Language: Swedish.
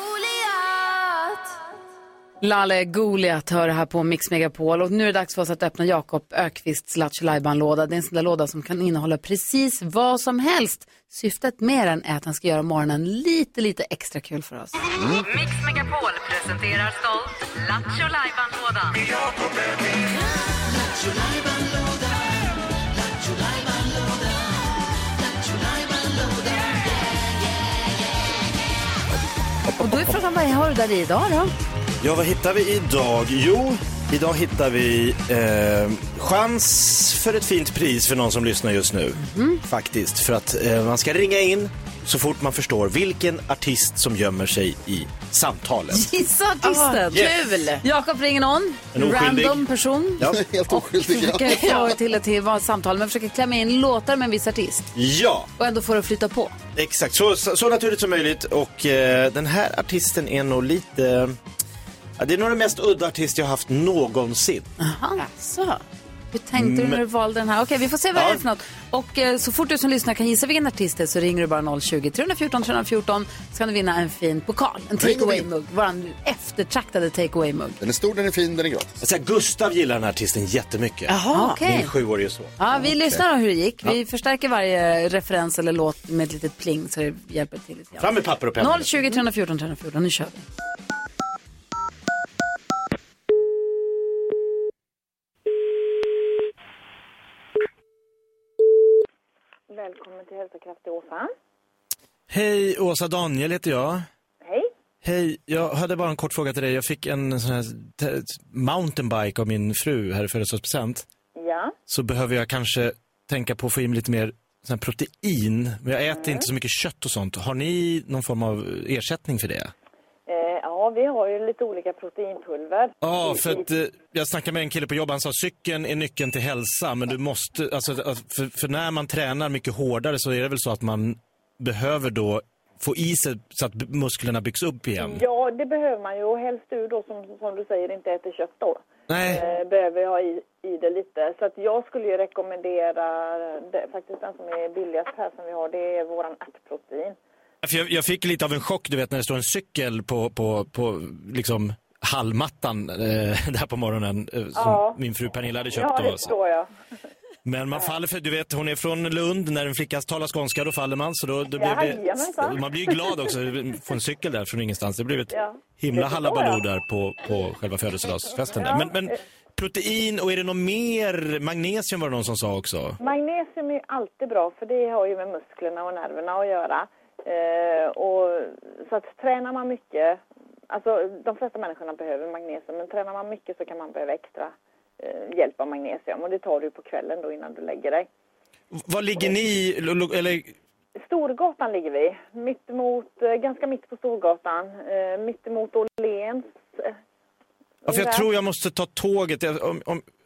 Lalle Goliat hör här på Mix Megapol och nu är det dags för oss att öppna Jakob Ökvists Lattjo låda Det är en sån där låda som kan innehålla precis vad som helst. Syftet med den är att han ska göra morgonen lite, lite extra kul för oss. Mix Megapol presenterar stolt Lattjo Lajban-lådan. Och då är frågan, vad har du där i idag då? Ja, vad hittar vi idag? Jo, idag hittar vi eh, chans för ett fint pris för någon som lyssnar just nu. Faktiskt, för att eh, man ska ringa in så fort man förstår vilken artist som gömmer sig i samtalet. Gissa artisten! Yes. Kul! Jakob ringer någon, En en oskyldig. random person. Ja. Helt oskyldiga. Försöker få till ett till vad samtal, men försöker klämma in låtar med en viss artist ja, och ändå få det att flytta på. exakt. Så, så, så naturligt som möjligt. Och eh, den här artisten är nog lite... Ja, det är nog den mest udda artist jag haft någonsin. Alltså. Hur tänkte du när du valde den här? Okej, vi får se vad det är för något. Och eh, så fort du som lyssnar kan gissa vilken artist det är så ringer du bara 020-314 314 så kan du vinna en fin pokal, en Ring och vinn. takeaway-mugg. Vår eftertraktade takeaway-mugg. Den är stor, den är fin, den är gratis. Jag säger, Gustav gillar den här artisten jättemycket. Jaha. Min sjuårige son. Ja, vi lyssnar om hur det gick. Vi förstärker varje referens eller låt med ett litet pling så det hjälper till lite grann. Fram med papper och penna. 020 314 314, nu kör vi. Hej, Åsa Daniel heter jag. Hej. Hej, jag hade bara en kort fråga till dig. Jag fick en sån här te- mountainbike av min fru här i födelsedagspresent. Ja, Så behöver jag kanske tänka på att få in lite mer sån här protein. Men jag äter inte så mycket kött och sånt. Har ni någon form av ersättning för det? eh, ja vi har ju lite olika proteinpulver. Ja, för att eh, jag snackade med en kille på jobbet. Han sa cykeln är nyckeln till hälsa. Men du måste, alltså, att- för, för när man tränar mycket hårdare så är det väl så att man behöver då få i sig så att b- musklerna byggs upp igen. Ja, det behöver man ju. Och helst du då som, som du säger inte äter kött då. Nej. Eh, behöver ha i, i det lite. Så att jag skulle ju rekommendera det, faktiskt den som är billigast här som vi har. Det är våran ärtprotein. För jag, jag fick lite av en chock, du vet, när det står en cykel på, på, på liksom hallmattan eh, där på morgonen eh, som Ja. min fru Pernilla hade köpt. Ja, då, det alltså? så. förstår jag. Men man faller för, du vet, hon är från Lund, när en flicka talar skånska då faller man. Så då, då blev det, Jajamensan. man blir ju glad också, få en cykel där från ingenstans. Det blev ett Ja. himla Det förstår hallabaloo jag. där på, på själva födelsedagsfesten. Ja. Där. Men, men protein och är det något mer, magnesium var det någon som sa också. Magnesium är ju alltid bra för det har ju med musklerna och nerverna att göra. Eh, och, så att tränar man mycket, alltså de flesta människorna behöver magnesium men tränar man mycket så kan man behöva extra eh, hjälp av magnesium och det tar du på kvällen då innan du lägger dig. Var ligger ni, lo- lo- eller Storgatan ligger vi, mitt emot, eh, ganska mitt på Storgatan, eh, mitt emot Åhléns. Eh, Ja, för jag Där. tror jag måste ta tåget. Jag- Om, om,